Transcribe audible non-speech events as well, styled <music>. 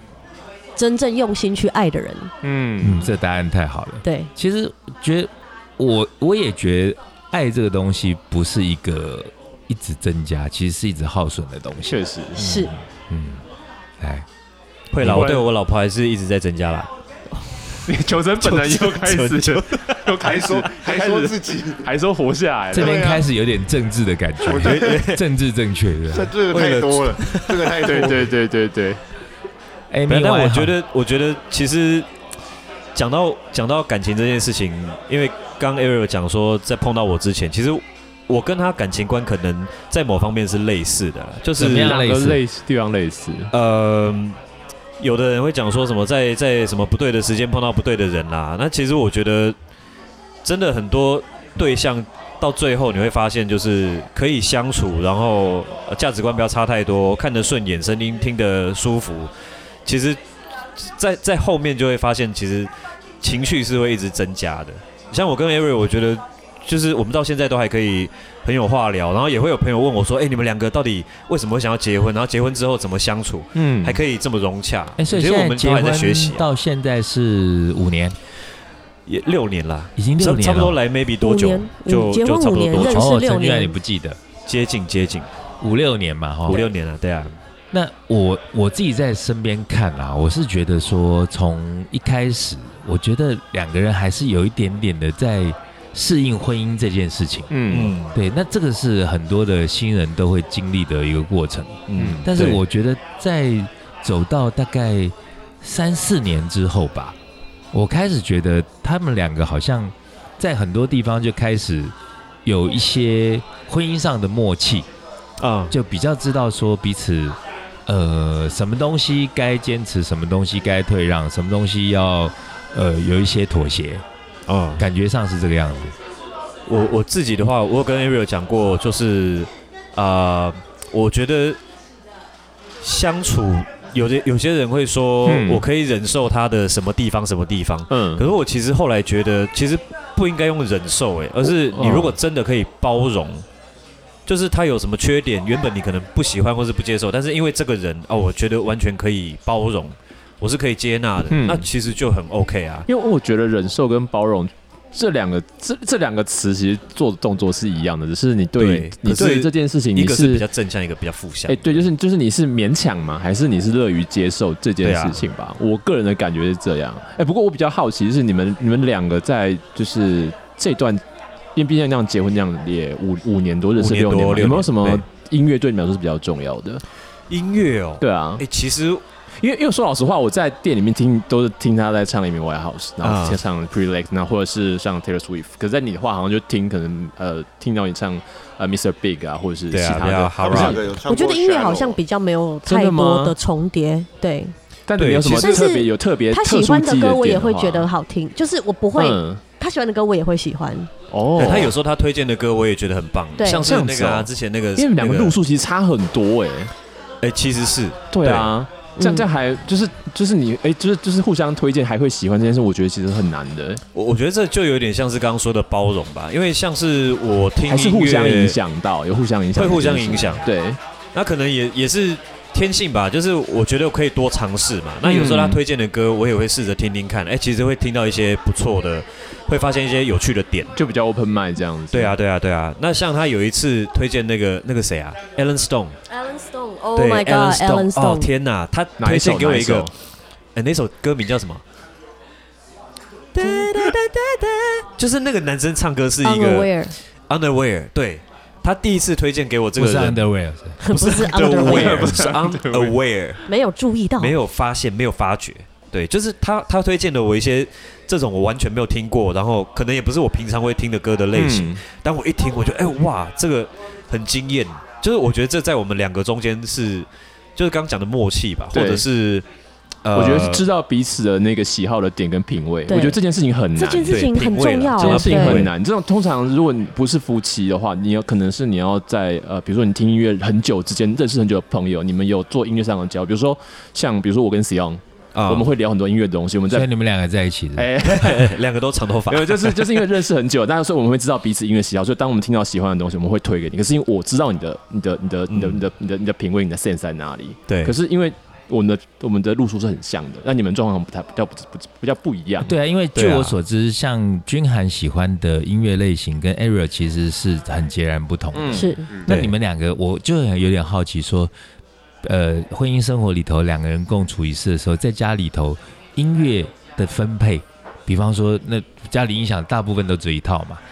真正用心去爱的人，嗯嗯，，这答案太好了。对其实觉得我我也觉得爱这个东西不是一个一直增加，其实是一直耗损的东西。确实，是嗯，来，会啦，我对我老婆还是一直在增加啦。 <laughs> 求生本能又开始了，又开还始说了，还开说始自己，还说活下来这了。边对啊开始有点政治的感觉，我 <laughs> 觉得政治正确这的。这个太多 <laughs> 了，这个太多对了。对对对对，哎，没有但我好觉得，我觉得其实讲到讲到感情这件事情，因为刚 Ariel 讲说，在碰到我之前，其实我跟他感情观可能在某方面是类似的啦，就怎么是样两类个似类似，地方类似，呃，有的人会讲说什么在在什么不对的时间碰到不对的人啦、那其实我觉得，真的很多对象到最后你会发现，就是可以相处，然后呃价值观不要差太多，看得顺眼，声音听得舒服。其实在，在后面就会发现，其实情绪是会一直增加的。像我跟 Ari，我觉得就是我们到现在都还可以很有话聊，然后也会有朋友问我说：“哎、你们两个到底为什么会想要结婚？然后结婚之后怎么相处？嗯还可以这么融洽？”哎，所以其实现我在们结都还婚在学习啊、到现在是五年，也六年啦，已经差六年差了。不多来 maybe 多五久年？就嗯结就婚差不五多年多认久？识哦，六陈俊然年你不记得接近接近五六年嘛？哈，五六年了，对啊，那我我自己在身边看啦、我是觉得说，从一开始，我觉得两个人还是有一点点的在适应婚姻这件事情。嗯，嗯对，那这个是很多的新人都会经历的一个过程。嗯但是对我觉得在走到大概三四年之后吧，我开始觉得他们两个好像在很多地方就开始有一些婚姻上的默契。嗯啊，就比较知道说彼此，呃，什么东西该坚持，什么东西该退让，什么东西要，呃，有一些妥协，哦，感觉上是这个样子。我我自己的话，我有跟 Ariel 讲过，就是啊、呃我觉得相处有的有些人会说，嗯我可以忍受他的什么地方什么地方，可嗯，是我其实后来觉得，其实不应该用忍受、欸，而是哦你如果真的可以包容，就是他有什么缺点，原本你可能不喜欢或是不接受，但是因为这个人哦，我觉得完全可以包容，我是可以接纳的，嗯那其实就很 OK 啊。因为我觉得忍受跟包容。这两个这这两个词其实做的动作是一样的，只是你对于对你可是对于这件事情一你个是比是较正向，一个比较负向。哎、对，就是就是你是勉强吗？还是你是乐于接受这件对啊事情吧？我个人的感觉是这样。哎、不过我比较好奇是你们你们两个在就是这段，因为毕竟那样结婚那样也五五年多，认识五年六多年嘛，六有没有年什么对音乐对你们来说是比较重要的？音乐哦，对啊哎、，其实因为因为说老实话，我在店里面听都是听他在唱《Amy Winehouse》，然后啊唱 p r e l e x 然后或者是像 Taylor Swift。可是在你的话，好像就听可能呃听到你唱呃 Mr. Big 啊，或者是对啊其他对的啊他好们两像，个有唱我觉得过音乐 Shallow 好像比较没有真的太吗多的重叠，对但你有什么对其实特别有特别他特喜殊欢记忆歌我也点会话觉得好听，就是我不会嗯他喜欢的歌我也会喜欢，哦对，哎他有时候他推荐的歌我也觉得很棒，对像是那这个样啊，之子哦前那个，因为两个那路数其实差很多哎、哎，其实是对啊，这样嗯这样还就是就是你哎、就是就是互相推荐还会喜欢这件事，我觉得其实很难的，欸我我觉得这就有点像是刚刚说的包容吧，因为像是我听还是音乐互相影，响到，有互相影响，会互相影响。对，那可能也也是天性吧，就是我觉得可以多尝试嘛。那有时候他推荐的歌，我也会试着听听看，哎，其实会听到一些不错的，会发现一些有趣的点。就比较 open mind 这样子。对啊，，对啊，对啊。那像他有一次推荐那个那个谁啊，Alan Stone， Alan Stone，Oh 对 Oh my ，Alan God，Alan 哦 Stone，天哪，他哪推一首？荐给我一哪个首，哎，那首歌名叫什么？哒哒哒哒哒，就是那个男生唱歌是一个 Unaware， Underwear，对他第一次推荐给我这不个是人 underwear，是不是 Underwear， Underwear，不是 Unaware，没有注意到，没有发现，没有发觉。对，就是他他推荐的我一些这种我完全没有听过，然后可能也不是我平常会听的歌的类型，嗯但我一听我就哎、哇，这个很惊艳。就是我觉得这在我们两个中间是，就是刚讲的默契吧，或对者是呃，我觉得是知道彼此的那个喜好的点跟品味，我对觉得这件事情很难。这件事情对很品味啦重要，这啊件事情哦对很难。这种通常如果你不是夫妻的话，你有可能是你要在呃，比如说你听音乐很久之间认识很久的朋友，你们有做音乐上的交流，比如说像比如说我跟 Sion，、啊我们会聊很多音乐的东西，我们所以在。你们两个在一起的。哎， <laughs> 两个都长头发没，有，就是就是因为认识很久，但是我们会知道彼此音乐喜好，所以当我们听到喜欢的东西，我们会推给你。可是因为我知道你的、你的、你的、嗯你的、你的、你的、你的品味、你的 sense 在哪里，对可，是因为我们的我们的路数是很像的，那你们状况不太比较不不比较不一样。对啊，因为据对啊我所知，像君涵喜欢的音乐类型跟 Ariel 其实是很截然不同的。是嗯那对你们两个，我就很有点好奇说，呃，婚姻生活里头两个人共处一室的时候，在家里头音乐的分配，比方说，那家里音响大部分都只有一套嘛，